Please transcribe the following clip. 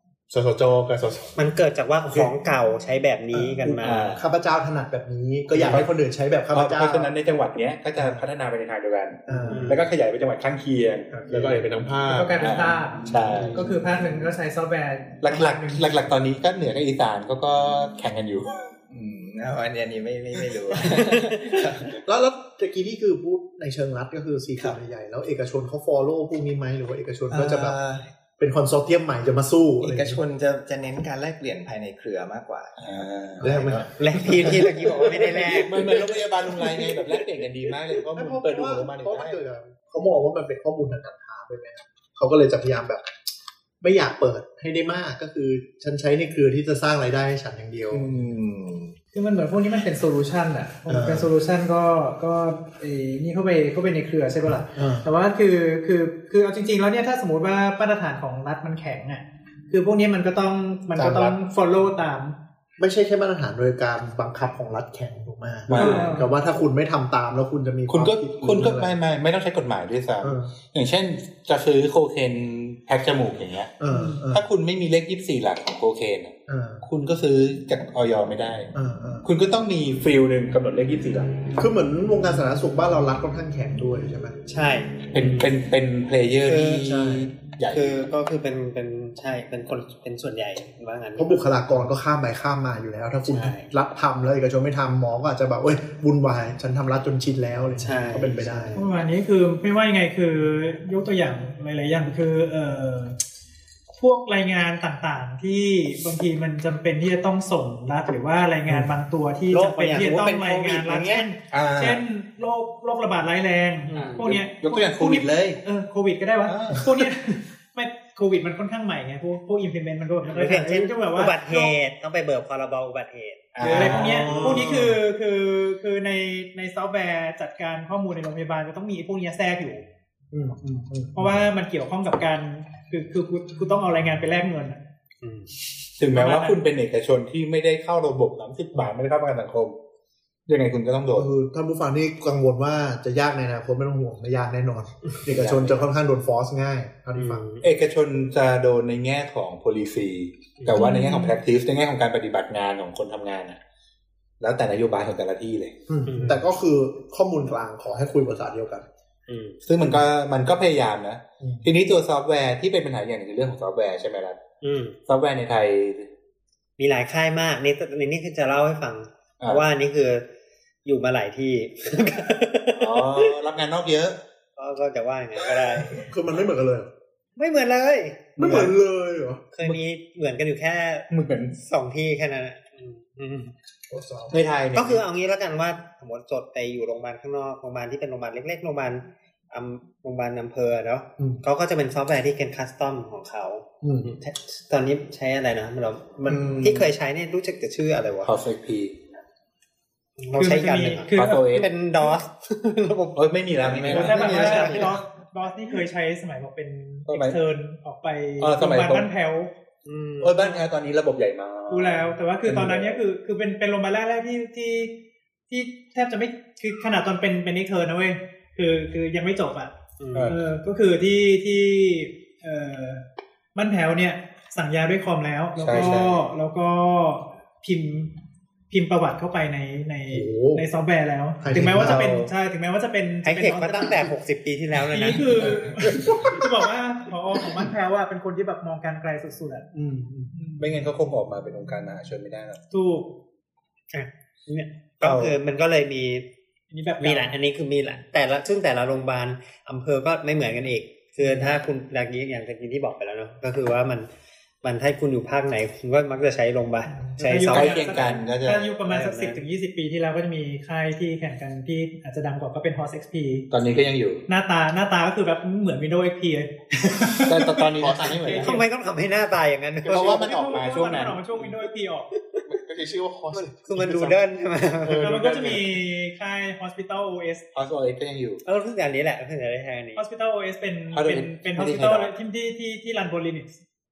สสจกับสส มันเกิดจากว่าของเก่าใช้แบบนี้กันมา อ่า ข้าพเจ้าถนัดแบบนี้ ก็อยากให้คนอื่นใช้แบบข้า เพ พ ราะ เจ้า เพราะฉะนั้นในจังหวัดเนี้ยก็จะพัฒนาไปในทางเดียวกัน อ่า แล้วก็ขยายไปจังหวัดข้างเคียง แล้วก็เลยเป็นทั้งภาค ก็กลายเป็นภาค ใช่ ก็คือภาคหนึ่งก็ใช้ซอฟต์แวร์ หลักหลัก นึ่ง หลักๆหลักๆตอนนี้ก็เหนือกับอีสานก็ก็แข่งกันอยู่ อืมเอาอันนี้อันนี้ไม่ไม่ไม่รู้ แล้วแล้วตะกี้นี่คือพูดในเชิงรัฐก็คือสี่กลุ่มใหญ่ๆแล้วเอกชนเขาฟอลโล่พวกนี้ไหมหรือว่าเอกชนก็จะแบบ เอ่อ เป็นคอนโซเทียมใหม่จะมาสู้อะไร เอ อย่าง ก เงี้ย ชนจะจะเน้นการแลกเปลี่ยนภายในเครือมากกว่า ได้ไหม และ พี่ที่เมื่อกี้บอกว่าไม่ได้แลก มันเป็นโรงพยาบาลลุงไรไงแบบแลกเปลี่ยนกันดีมากเลยข้อ ไม่ มูเพลราะ เปิดดู ว่า โรงพยาบาล เพราะมัน ได้ เกิดจากเขามองว่ามันเป็นข้อมูลทางการค้าด้วยไหมครับเขาก็เลยจะพยายามแบบ ไม่อยากเปิดให้ได้มากก็คือฉันใช้ในเครือที่จะสร้างรายได้ให้ฉันอย่างเดียว อืม คือมันเหมือนพวกนี้มันเป็นโซลูชันอ่ะพอมันเป็น อ่า โซลูชันก็ก็เอ้นี่เข้าไปเข้าไปในเครือใช่ปะล่ะ อ่า แต่ว่าคือคือคือเอาจริง ๆ แล้วเนี่ยถ้าสมมติว่ามาตรฐานของรัฐมันแข็งอ่ะ คือพวกนี้มันก็ต้องมันก็ต้อง follow ตาม ไม่ใช่แค่มาตรฐานโดยการบังคับของรัฐแข่งถูกไหม มา เออ แต่ว่าถ้าคุณไม่ทำตามแล้วคุณจะมีวาม คุณก็ ผิดหรือ คุณก็ อะร ไม่ไม่ไม่ต้องใช้กฎหมายด้วยซ้ เออ ำอย่างเช่น จะซื้อโคเคนแพ็คจมูกอย่างเงี้ย เออเออ ถ้าคุณไม่มีเลขยี่สิบสี่หลักของโคเคนอะ เออ คุณก็ซื้อจากออยไม่ได้ เออเออ คุณก็ต้องมีฟิลหนึ่งกำหนดเลขยี่สิบสี่หลัก คือเหมือนวงการสาธารณสุขบ้านเรารัดค่อนข้างแข็งด้วยใช่ไหม ใช่ เป็นเป็นเป็นเพลเยอร์ที่ ใช่ ใหญ่ คือก็คือเป็นเป็นใช่เป็นคนเป็นส่วนใหญ่ว่างั้น เพราะบุคลากรก็ข้ามไปข้ามมาอยู่แล้ว ถ้าคุณ ใช่ รัฐทำแล้วเอกชนไม่ทำหมอก็อาจจะแบบเอ้ยวุ่นวาย ฉันทำรัฐจนชินแล้วเลย ใช่ ก็เป็นไปได้ เมื่อวานนี้คือไม่ว่ายังไงคือยกตัวอย่างหลายๆอย่างคือเอ่อพวกรายงานต่างๆ ที่บางทีมันจำเป็นที่จะต้องส่งรัฐหรือว่ารายงานบางตัวที่ โรค จำเป็นที่จะต้องรายงานรัฐ อย่างเงี้ เช่ ย น อ่า เช่นโรคโรคระบาดร้ายแรง อืม พวกเนี้ย ยกตัวอย่างโควิดเลย เออโควิดก็ได้วะ อ่า พวกเนี้ย ไม่โควิดมันค่อนข้างใหม่ไงพวกพวก implement มันก็แบบ ห ไม่ รื ค่อยออย่างเช่น จะแบบว่า อุบัติเหตุต้องไปเบิกพรบอุบัติเหตุ หรืออะไรพวกเนี้ย อ๋อ พวกนี้คือคือคือในในซอฟต์แวร์จัดการข้อมูลในโรงพยาบาลก็ต้องมีพวกเนี้ยแทรกอยู่ อืมอืมอืม เพราะว่ามันเกี่ยวข้องกับการคือคือกูกูต้องเอารายงานไปแลกเงินอะ ถึงแม้ว่าคุณเป็นเอกชนที่ไม่ได้เข้าระบบสามสิบบาทไม่ได้เข้าประกันสังคม ยังไงคุณก็ต้องโดน คือท่านผู้ฟังนี่กังวลว่าจะยากในอนาคตไม่ต้องห่วงไม่ยากแน่นอน เอกชนจะค่อนข้างโดนฟอสง่ายเท่าที่ฟัง เอกชนจะโดนในแง่ของ policy แต่ว่าในแง่ของ practice ในแง่ของการปฏิบัติงานของคนทำงานอ่ะ แล้วแต่นโยบายของแต่ละที่เลย อืมแต่ก็คือข้อมูลกลางขอให้คุยภาษาเดียวกัน ซึ่งมันก็มันก็พยายามนะ อืม ทีนี้ตัวซอฟต์แวร์ที่เป็นปัญหาอย่างหนึ่งคือเรื่องของซอฟต์แวร์ใช่ไหมล่ะ อืม ซอฟต์แวร์ในไทย มีหลายค่ายมากนี่นี่นี่คือจะเล่าให้ฟัง อ่า เพราะว่านี่คืออยู่มาหลายที่ อ๋อรับงานนอกเยอะ ก็ ก็ก็จะว่าอย่างนั้นก็ได้ คือมันไม่เหมือนกันเลยเหรอ ไม่เหมือนเลย ไม่เหมือนเลยเหรอ เคยมีเหมือนกันอยู่แค่ เหมือน สองที่แค่นั้นอะอืม ตรวจสอบ ในไทยเนี่ย ก็คือเอางี้แล้วกันว่าสมมติจดไปอยู่โรงพยาบาลข้างนอกโรงพยาบาลที่เป็นโรงพยาบาลเล็กๆโรงพยาบาลอำโรงพยาบาลอำเภอเนาะ อืม เขาก็จะเป็นซอฟต์แวร์ที่เป็นคัสตอมของเขา อืม แทตอนนี้ใช้อะไรนะเรามัน อืม ที่เคยใช้เนี่ยรู้จักแต่ชื่ออะไรวะ พอเฟกพี เราใช้กัน มี เลยอะ คือ พอ แบบ โตเอ เป็น DOS ระบบ เอ้ยไม่มีแล้วไม่มี โอ้ แล้ว ถ้าแบบว่า ไม่มี ดอสดอสนี่เคยใช้สมัยบอกเป็น ส เอ็ก มัย เทิร์นออกไป เออส โรงพ มัย ยาบาล ผม บ้านแถว อืม เอ้ยบ้านแค่ตอนนี้ระบบใหญ่มาก ดูแล้ว แต่ว่าคือตอนนั้นเนี่ยคือคือเป็นเป็นโรงพยาบาลแรกๆที่ที่ที่แทบจะไม่คือขนาดตอนเป็นเป็นเอ็กเทิร์นนะเว้ยคือคือยังไม่จบอ่ะ เออ เออก็คือที่ที่เออบ้านแถวเนี่ย สั่งยาด้วยคอมแล้ว แล้วก็ ใช่ใช่ แล้วก็พิมพ์พิมพ์ประวัติเข้าไปในใน โอ้ ในซอฟต์แวร์แล้ว หมายถึง ถึงแม้ว่าจะเป็น เรา ใช่ถึงแม้ว่าจะเป็น ไอ จะ เท เป็น คมาตั้งแต่ 60 ปีที่แล้วเลย นี่ นะ คือจะบอกว่าพอของบ้านแถวอ่ะเป็นคนที่แบบมองการไกลสุดๆอ่ะ อืมอืม ไม่งั้นเขาคงออกมาเป็นองค์การมหาชนไม่ได้หรอก ถูก ก็คือมันก็เลยมี อันนี้แบบ มีหลายอันนี้คือมีหลายแต่ละซึ่งแต่ละโรงพยาบาลอำเภอก็ไม่เหมือนกันอีกคือถ้าคุณอย่างนี้อย่างที่ที่บอกไปแล้วเนาะก็คือว่ามันมันถ้าคุณอยู่ภาคไหนคุณก็มักจะใช้โรงพยาบาลใช้ซอฟต์ ใกล้เคียงกันก็จะ ถ้าอายุประมาณสัก ได้ สิบ แบบนั้น ถึงยี่สิบปีที่แล้วก็จะมีค่ายที่แข่งกันที่อาจจะดังกว่าก็เป็น Horse XP ตอนนี้ก็ยังอยู่ หน้าตาหน้าตาก็คือแบบเหมือน Windows XP เลย แต่แต่ตอนนี้หน้าตาไม่เหมือนแล้ว ทำไมต้องทำให้หน้าตายอย่างนั้น เพราะว่ามันออกมาช่วงนั้น มัออกมาช่วง Windows XP ออก ก็คือชื่อว่าคอส คือมันดูเดินใช่ไหม เออ แล้วมันก็จะมีค่าย Hospital OS พอสโตเอก็ยังอยู่ เออรู้สึกอย่างนี้แหละรู้สึกอย่างนี้แทนนี้ Hospital OS เป็น Hardware เป็นเป็น Hardware Hospital ใช่ไหม ที่ที่ที่ที่รันบน Linux